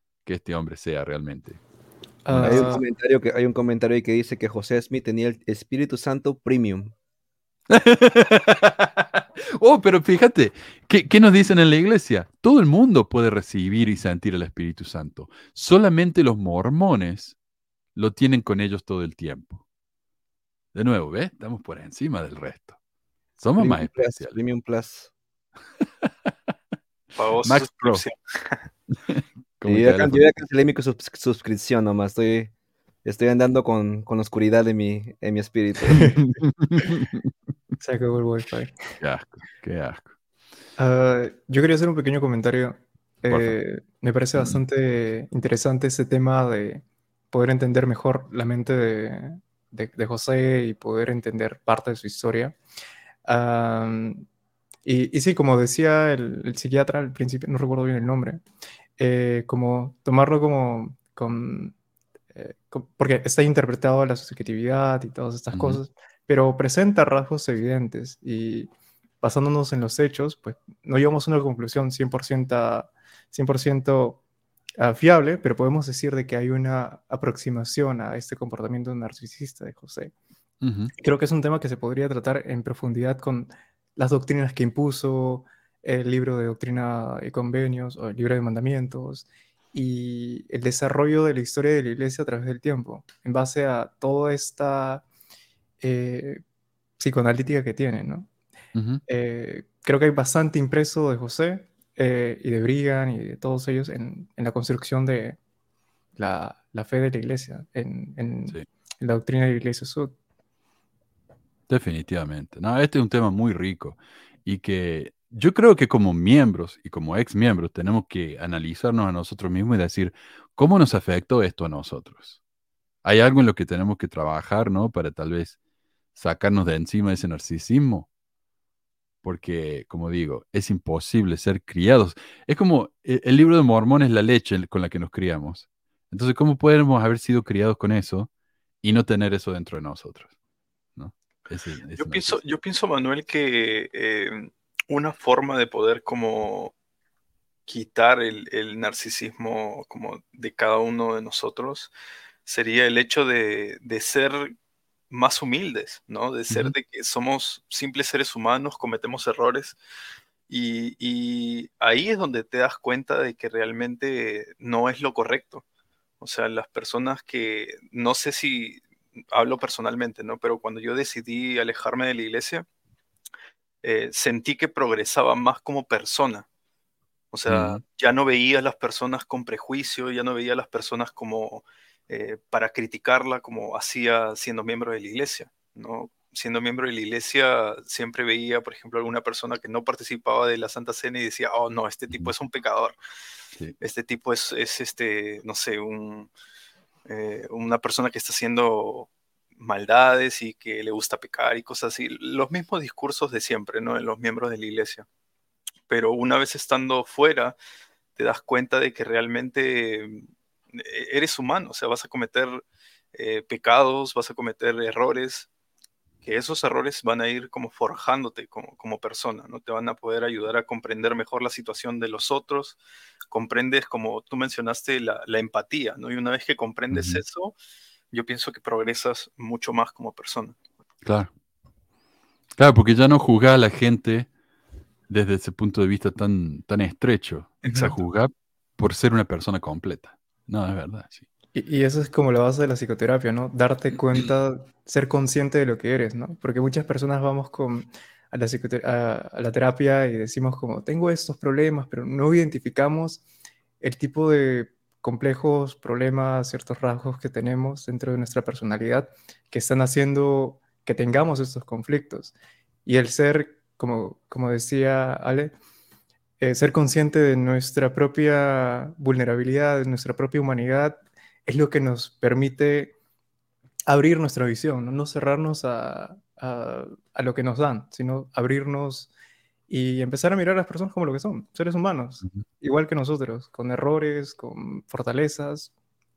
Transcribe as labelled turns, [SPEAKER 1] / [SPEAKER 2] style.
[SPEAKER 1] que este hombre sea realmente.
[SPEAKER 2] hay, un comentario que, hay un comentario que dice que José Smith tenía el Espíritu Santo Premium.
[SPEAKER 1] oh, pero fíjate, ¿qué, nos dicen en la iglesia? Todo el mundo puede recibir y sentir el Espíritu Santo. Solamente los mormones lo tienen con ellos todo el tiempo. De nuevo, ¿ves? Estamos por encima del resto. Somos más especiales.
[SPEAKER 2] Premium Plus.
[SPEAKER 1] Max Pro.
[SPEAKER 2] yo, ya, cancelé mi suscripción nomás. Estoy, estoy andando con, con oscuridad en mi, en mi espíritu.
[SPEAKER 3] Se acabó el wifi.
[SPEAKER 1] Qué asco, qué asco.
[SPEAKER 3] Ah, yo quería hacer un pequeño comentario. Eh, me parece bastante interesante ese tema de poder entender mejor la mente de, de, José y poder entender parte de su historia. y, y, sí, como decía el, psiquiatra al principio, no recuerdo bien el nombre, eh, como tomarlo como con, eh, porque está interpretado la subjetividad y todas estas cosas pero presenta rasgos evidentes y basándonos en los hechos, pues no llegamos a una conclusión 100%, 100% ah, fiable, pero podemos decir de que hay una aproximación a este comportamiento narcisista de José. Creo que es un tema que se podría tratar en profundidad con las doctrinas que impuso, el libro de doctrina y convenios o el libro de mandamientos y el desarrollo de la historia de la iglesia a través del tiempo, en base a toda esta eh, psicoanalítica que tiene, ¿no? Eh, creo que hay bastante impreso de José eh, y de Brigham y de todos ellos en, la construcción de la, fe de la iglesia, en, la doctrina de la iglesia sud.
[SPEAKER 1] Definitivamente. No, este es un tema muy rico y que yo creo que como miembros y como ex miembros tenemos que analizarnos a nosotros mismos y decir, ¿cómo nos afectó esto a nosotros? Hay algo en lo que tenemos que trabajar, ¿no? Para tal vez sacarnos de encima ese narcisismo. Porque, como digo, es imposible ser criados. Es como e, el, libro de Mormón es la leche con la que nos criamos. Entonces, ¿cómo podemos haber sido criados con eso y no tener eso dentro de nosotros? ¿No?
[SPEAKER 4] yo, pienso, yo pienso, Manuel, que eh, una forma de poder como quitar el, el, narcisismo como de cada uno de nosotros sería el hecho de, de ser más humildes, ¿no? De ser de que somos simples seres humanos, cometemos errores. Y, ahí es donde te das cuenta de que realmente no es lo correcto. O sea, las personas que, no sé si hablo personalmente, ¿no? Pero cuando yo decidí alejarme de la iglesia, eh, sentí que progresaba más como persona. O sea, ya no veía a las personas con prejuicio, ya no veía a las personas como eh, para criticarla como hacía siendo miembro de la iglesia, ¿no? Siendo miembro de la iglesia siempre veía, por ejemplo, alguna persona que no participaba de la Santa Cena y decía, oh, no, este tipo es un pecador. Este tipo es, es, este, no sé, un, eh, una persona que está haciendo maldades y que le gusta pecar y cosas así. Los mismos discursos de siempre, ¿no? En los miembros de la iglesia. Pero una vez estando fuera, te das cuenta de que realmente eres humano, o sea, vas a cometer eh, pecados, vas a cometer errores, que esos errores van a ir como forjándote como, como, persona, ¿no? Te van a poder ayudar a comprender mejor la situación de los otros, comprendes, como tú mencionaste, la, empatía, ¿no? Y una vez que comprendes eso, yo pienso que progresas mucho más como persona.
[SPEAKER 1] Claro. Claro, porque ya no juzgas a la gente desde ese punto de vista tan, tan estrecho. Exacto. Juzgar por ser una persona completa. No, es verdad, sí.
[SPEAKER 3] Y, eso es como la base de la psicoterapia, ¿no? Darte cuenta, ser consciente de lo que eres, ¿no? Porque muchas personas vamos con, a, la a, la terapia y decimos como, tengo estos problemas, pero no identificamos el tipo de complejos, problemas, ciertos rasgos que tenemos dentro de nuestra personalidad que están haciendo que tengamos estos conflictos. Y el ser, como, como decía Ale, eh, ser consciente de nuestra propia vulnerabilidad, de nuestra propia humanidad, es lo que nos permite abrir nuestra visión, no, cerrarnos a, lo que nos dan, sino abrirnos y empezar a mirar a las personas como lo que son, seres humanos, igual que nosotros, con errores, con fortalezas,